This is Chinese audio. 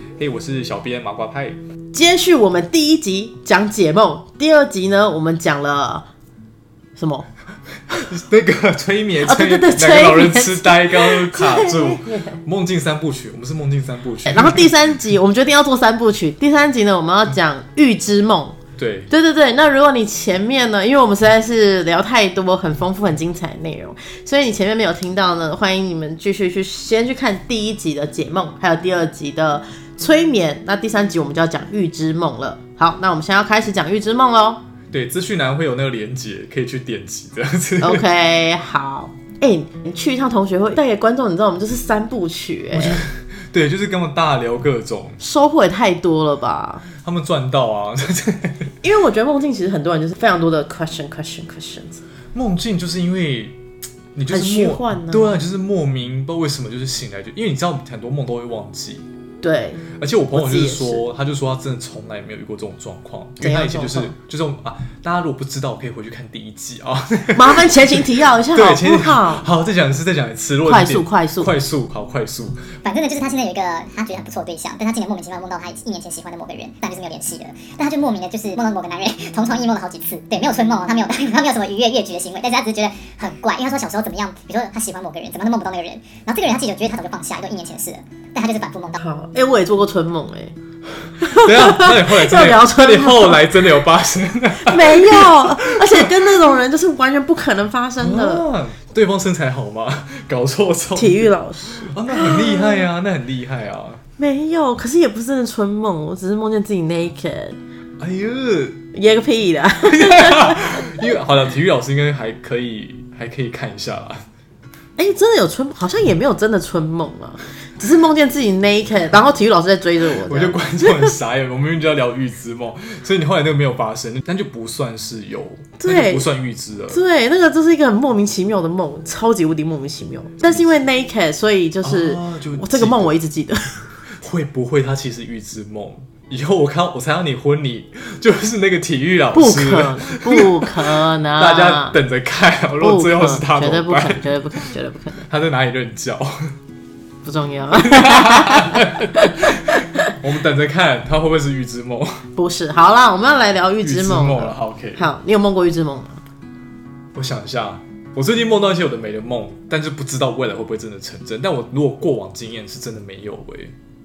嘿哎我是小编麻瓜派。接续我们第一集讲解梦，第二集呢，我们讲了什么？ 那个 催眠，哦对对对两个老人催眠痴呆，刚刚卡 住。梦境三部曲，我们是梦境三部曲。哎然后第三集我们决定要做三部曲，第三集呢，我们要讲预知梦。对，对对对，那如果你前面呢，因为我们实在是聊太多很丰富、很精彩的内容，所以你前面没有听到呢，欢迎你们继续去先去看第一集的解梦，还有第二集的催眠。那第三集我们就要讲预知梦了。好，那我们现在要开始讲预知梦喽。对，资讯栏会有那个连接，可以去点击这样子。嗯哦 OK，好。哎、你去一趟同学会，带给观众，你知道我们这是三部曲、哎， 对，就是跟我们大聊各种，收获也太多了吧？他们赚到啊！ 因为我觉得梦境其实很多人就是非常多的 question question questions，梦境就是因为你就是很虚莫幻啊对啊，就是莫名不知道为什么就是醒来就，因为你知道很多梦都会忘记，对，而且我朋友我就自己是也是说，他就说他真的从来没有遇过这种状况，因怎为样他以前就是状就是我们啊，大家如果不知道，可以回去看第一季啊。 麻烦前情提要一下好对，前不好？啊好，再讲一次，再讲一次，如果快你点速快速快速，好，快 速。反正呢，就是他现在有一个他觉得很不错的对象，但他竟然莫名其妙梦到他一年前喜欢的某个人，但就是没有联系了。但他就莫名的，就是梦到某个男人同床异梦了好几次。对，没有春梦哦，他没有他没有什么愉悦越举的行为，但是他只是觉得很怪，因为他说小时候怎么样，比如说他喜欢某个人，怎么都梦不到那个人。然后这个人他自己就觉得他早就放下，都一年前的事了，但他就是反复梦到。好，哎、我也做过春梦、哎。对啊，那你后来真又的，聊出来那你后来真的有 发生 没有，而且跟那种人就是完全不可能发生的。啊？对方身材好吗？ 搞错错体育老师啊，那很厉害啊，那很厉害啊！没有，可是也不是真的春梦，我只是梦见自己 naked，哎呦，耶个屁 的！因为好了，体育老师应该还可以，还可以看一下啦。哎、真的有春，好像也没有真的春梦啊，只是梦见自己 naked，然后体育老师在追着我。我这就样观众很傻 眼，我们明明就要聊预知梦，所以你后来那个没有发生，但就不算是有，对那就不算预知了。对，那个就是一个很莫名其妙的梦，超级无敌莫名其妙。但是因为 naked，所以哦就是、啊就我这个梦我一直记得。会不会他其实预知梦？以后我看我参加你婚礼，就是那个体育老不师，可，不可 能！大家等着看。如不果可最后是他绝怎对啊不么可能，办？绝对不可能，绝对不可能，他在哪里任教？ 不重要。 我们等着看他会不会是预知梦？不是，好啦，我们要来聊 预预知知梦梦了了。好，OK。好，你有梦过预知梦吗？我想一下，我最近梦到一些有的没的梦，但是不知道未来会不会真的成真。但我如果过往经验是真的没有诶、